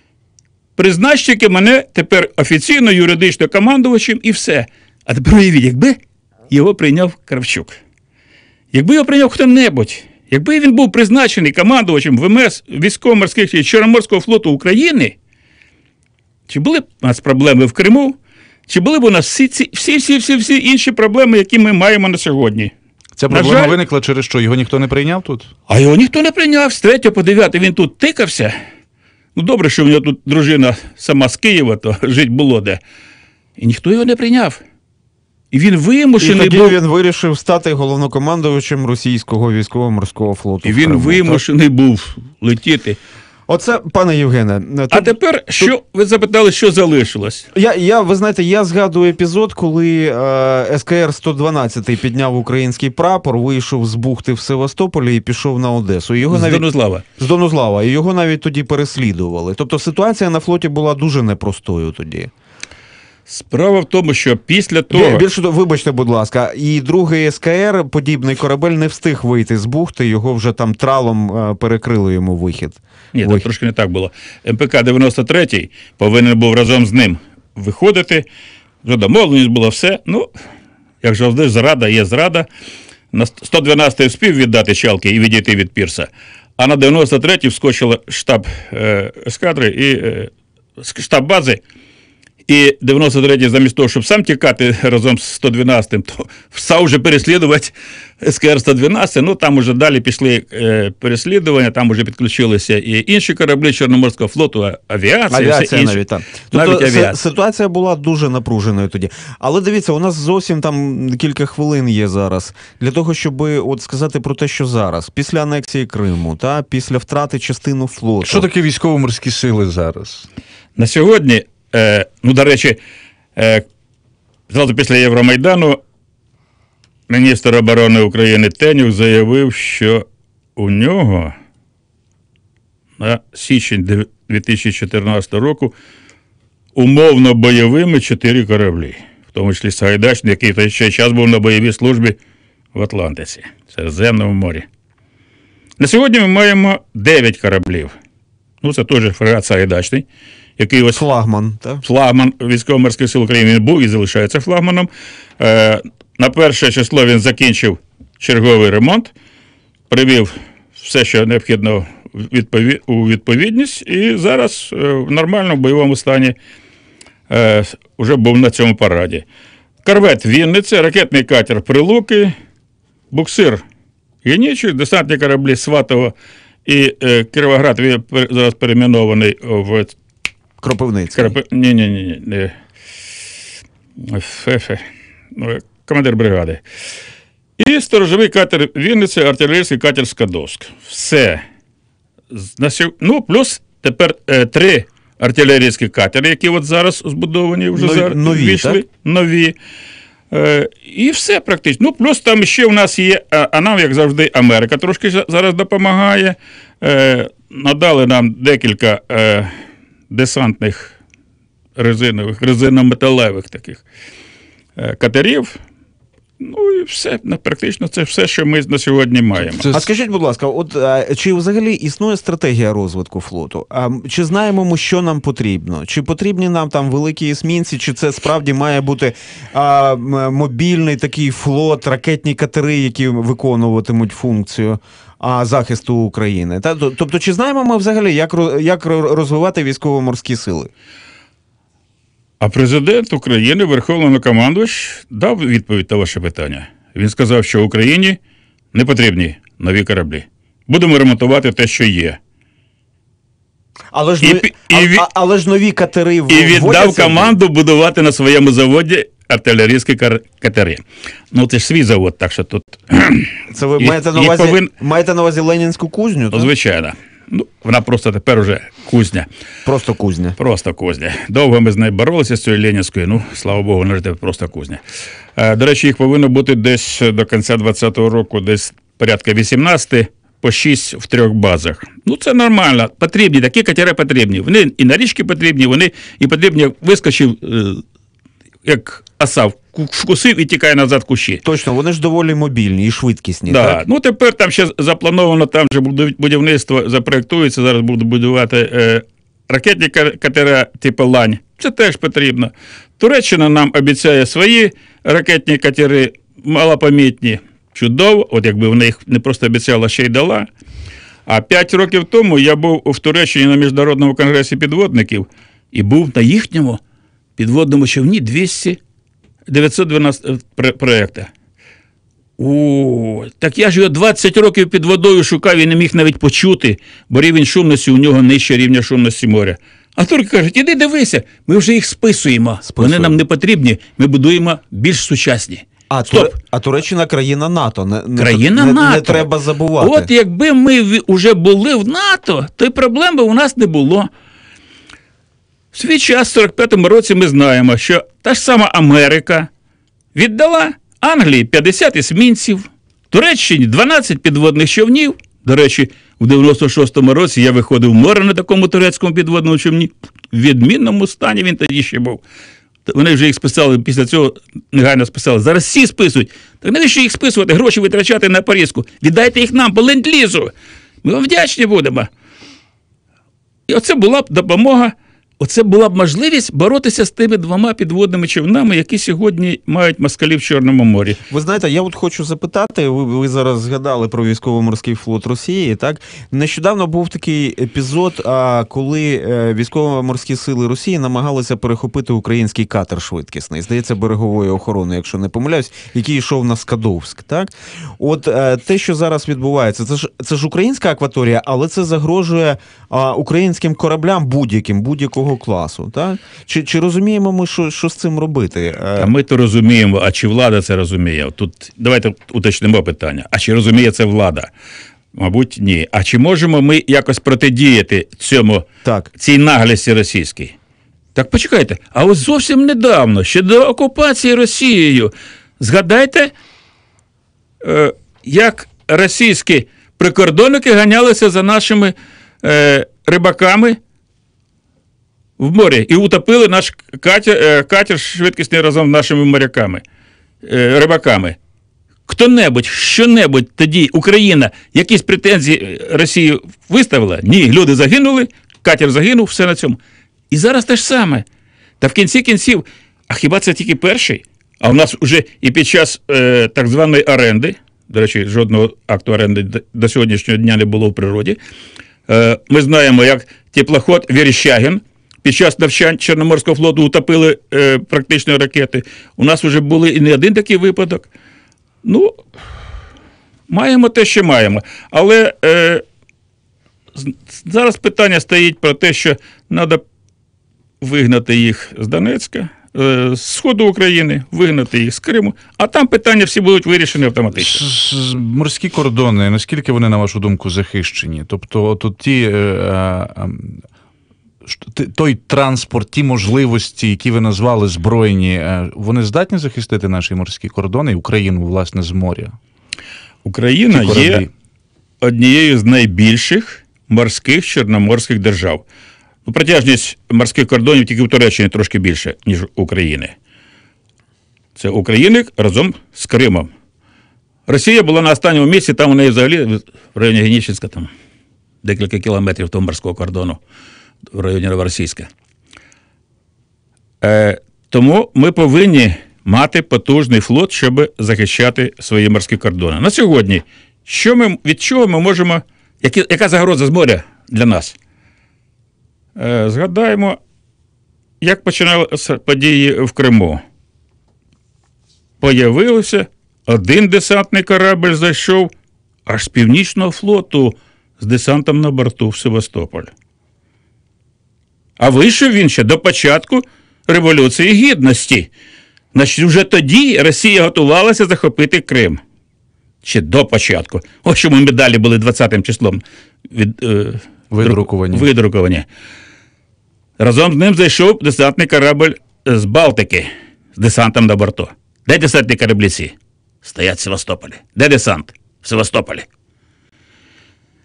Признач тільки мене тепер офіційно юридично командувачем і все. А тепер уявіть, якби його прийняв Кравчук. Якби його прийняв хто-небудь, якби він був призначений командувачем ВМС військово-морських Чорноморського флоту України, чи були б у нас проблеми в Криму, чи були б у нас всі всі, всі, всі, всі інші проблеми, які ми маємо на сьогодні? Ця проблема жаль- виникла через що? Його ніхто не прийняв тут? А його ніхто не прийняв. З 3 по 9 він тут тикався. Ну, добре, що в нього тут дружина сама з Києва, то жить було де. І ніхто його не прийняв. І він І тоді був. він вирішив стати головнокомандувачем російського військово-морського флоту. І він Криму, так? вимушений був летіти. Оце, пане Євгене, тут, А тепер, що ви запитали, що залишилось? я, я, ви знаєте, я згадую епізод, коли е, СКР 112 підняв український прапор, вийшов з бухти в Севастополі і пішов на Одесу. Його З навіть Донузлава. з Донузлава, і його навіть тоді переслідували. Тобто ситуація на флоті була дуже непростою тоді. Справа в тому, що після того. Більше вибачте, будь ласка, і другий СКР, подібний корабель, не встиг вийти з бухти, його вже там тралом е, перекрили йому вихід. Ні, Вихід. трошки не так було. МПК 93 повинен був разом з ним виходити. Вже домовленість було все. Ну, як завжди, зрада є зрада. На 112-й вспів віддати чалки і відійти від пірса. А на 93-й вскочила штаб е, ескадри і е, штаб бази. І 93-й, замість того, щоб сам тікати разом з 112-м, то став вже переслідувати СКР 112. Ну там уже далі пішли е, переслідування, там вже підключилися і інші кораблі Чорноморського флоту, а- авіація, все Авіація інше. навіть так. Навіть Тобто авіація. ситуація була дуже напруженою тоді. Але дивіться, у нас зовсім там кілька хвилин є зараз для того, щоб от сказати про те, що зараз, після анексії Криму, та після втрати частину флоту. Що таке військово-морські сили зараз? На сьогодні, е, ну, до речі, е, зразу після Євромайдану міністр оборони України Тенюк заявив, що у нього на січень 2014 року умовно бойовими чотири кораблі, в тому числі Сагайдачний, який той ще час був на бойовій службі в Атлантиці, Середземному морі. На сьогодні ми маємо 9 кораблів. Ну, це теж фрегат Сагайдачний, який ось Флагман, так? флагман військово-морських сил України він був і залишається флагманом. Е, на перше число він закінчив черговий ремонт, привів все, що необхідно відпові- у відповідність, і зараз е, в нормальному бойовому стані е, вже був на цьому параді. Корвет Вінниця, ракетний катер Прилуки, буксир Генічий, десантні кораблі Сватово і е, Кіровоград він зараз перейменований в Кропивницький. Карапи... Ні, ні, ні, ні. Фефе. Ну, Командир бригади. І сторожовий катер Вінниця, артилерійський катер Скадовськ. Все. Ну, плюс тепер е, три артилерійські катери, які от зараз збудовані вже Нові- зараз нові, ввійшли. так? Нові. Е, і все практично. Ну, плюс там ще у нас є, а, а нам, як завжди, Америка трошки зараз допомагає. Е, надали нам декілька е, десантних резинових, резинометалевих таких е, катерів. Ну і все. Ну, Практично це все, що ми на сьогодні маємо. А скажіть, будь ласка, от е, чи взагалі існує стратегія розвитку флоту? А чи знаємо ми, що нам потрібно? Чи потрібні нам там великі есмінці, чи це справді має бути а, мобільний такий флот, ракетні катери, які виконуватимуть функцію а, захисту України? Та тобто, чи знаємо ми взагалі, як як розвивати військово-морські сили? А президент України, Верховний командувач, дав відповідь на ваше питання. Він сказав, що Україні не потрібні нові кораблі. будемо ремонтувати те, що є. Але ж, І нові, і ві- а- але ж нові катери І віддав вводяться? команду будувати на своєму заводі артилерійські катери. Ну, це ж свій завод, так що тут, Це ви Їх- маєте на увазі, повин- маєте на увазі Ленінську кузню? так? звичайно. Ну, вона просто тепер уже кузня. Просто кузня. Просто кузня. Довго ми з нею боролися з цією Ленінською, ну, слава Богу, вона ж тепер просто кузня. Е, До речі, їх повинно бути десь до кінця 2020 року, десь порядка 18 по 6 в трьох базах. Ну, це нормально. Потрібні, такі катери потрібні. Вони і на річки потрібні, вони і потрібні, як вискочив, е, як оса, вкусив і тікає назад кущі. Точно, вони ж доволі мобільні і швидкісні. Да. Так? Ну тепер там ще заплановано, там же будівництво запроєктується, зараз будуть будувати е, ракетні ка- катера типу Лань. Це теж потрібно. Туреччина нам обіцяє свої ракетні катери малопомітні. Чудово, от якби вона їх не просто обіцяла, ще й дала. А п'ять років тому я був в Туреччині на міжнародному конгресі підводників і був на їхньому підводному човні 200 912 про- проекта. О, так я ж його 20 років під водою шукав і не міг навіть почути, бо рівень шумності у нього нижче рівня шумності моря. А турки кажуть, іди дивися, ми вже їх списуємо. Списуємо. Вони нам не потрібні, ми будуємо більш сучасні. А, Стоп. А Туреччина країна НАТО. Не, не, Країна не, НАТО. Не треба забувати. От якби ми вже були в НАТО, то й проблем би у нас не було. Свій час, в 45-му році, ми знаємо, що та ж сама Америка віддала Англії 50 есмінців, Туреччині 12 підводних човнів. До речі, в 96-му році я виходив в море на такому турецькому підводному човні. В відмінному стані він тоді ще був. Вони вже їх списали, після цього негайно списали. Зараз всі списують. Так навіщо їх списувати, гроші витрачати на порізку? Віддайте їх нам по ленд-лізу. Ми вам вдячні будемо. І оце була б допомога, оце була б можливість боротися з тими двома підводними човнами, які сьогодні мають москалі в Чорному морі. Ви знаєте, я от хочу запитати. Ви, ви зараз згадали про військово-морський флот Росії. Так нещодавно був такий епізод, коли е, військово-морські сили Росії намагалися перехопити український катер швидкісний, здається, берегової охорони, якщо не помиляюсь, який йшов на Скадовськ. Так, от е, те, що зараз відбувається, це ж це ж українська акваторія, але це загрожує українським кораблям будь-яким, будь-якого класу. Так чи, чи розуміємо ми, що, що з цим робити? Е, А ми то розуміємо, а чи влада це розуміє? Тут давайте уточнимо питання. А чи розуміє це влада? Мабуть, ні. А чи можемо ми якось протидіяти цьому Так. цій наглісті російській? Так почекайте, а ось зовсім недавно, ще до окупації Росією, згадайте, е, як російські прикордонники ганялися за нашими е, рибаками в морі і утопили наш катер, катер швидкісний разом з нашими моряками, е, рибаками. Хто-небудь, що-небудь тоді Україна якісь претензії е, Росії виставила? Ні, люди загинули, катер загинув, все на цьому. І зараз те ж саме. Та в кінці кінців, а хіба це тільки перший? А в нас вже і під час е, так званої оренди, до речі, жодного акту оренди до- до сьогоднішнього дня не було в природі. Е, ми знаємо, як теплоход Віріщагін під час навчань Чорноморського флоту утопили е, практично ракети. У нас вже були і не один такий випадок. Ну, маємо те, що маємо. Але е, зараз питання стоїть про те, що треба вигнати їх з Донецька, е, з сходу України, вигнати їх з Криму, а там питання всі будуть вирішені автоматично. Морські кордони, наскільки вони, на вашу думку, захищені? Тобто, от ті. е, е, ем, той транспорт, ті можливості, які ви назвали збройні, е, вони здатні захистити наші морські кордони і Україну, власне, з моря? Україна є однією з найбільших морських чорноморських держав. Ну, протяжність морських кордонів тільки в Туреччині трошки більше, ніж України. Це України разом з Кримом. Росія була на останньому місці, там у неї взагалі в районі Генічинська, там декілька кілометрів того морського кордону в районі Новоросійська. Е, тому ми повинні мати потужний флот, щоб захищати свої морські кордони. На сьогодні, що ми, від чого ми можемо, які, яка загроза з моря для нас? Е, згадаємо, як починалися події в Криму. Появився один десантний корабль, зайшов, аж з Північного флоту з десантом на борту в Севастополь. А вийшов він ще до початку Революції Гідності. Значить, вже тоді Росія готувалася захопити Крим. Ще до початку. Ось чому медалі були 20-м числом від, е, Видрукувані. друк- Разом з ним зайшов десантний корабль з Балтики з десантом на борту. Де десантні кораблі ці? Стоять в Севастополі. Де десант? В Севастополі.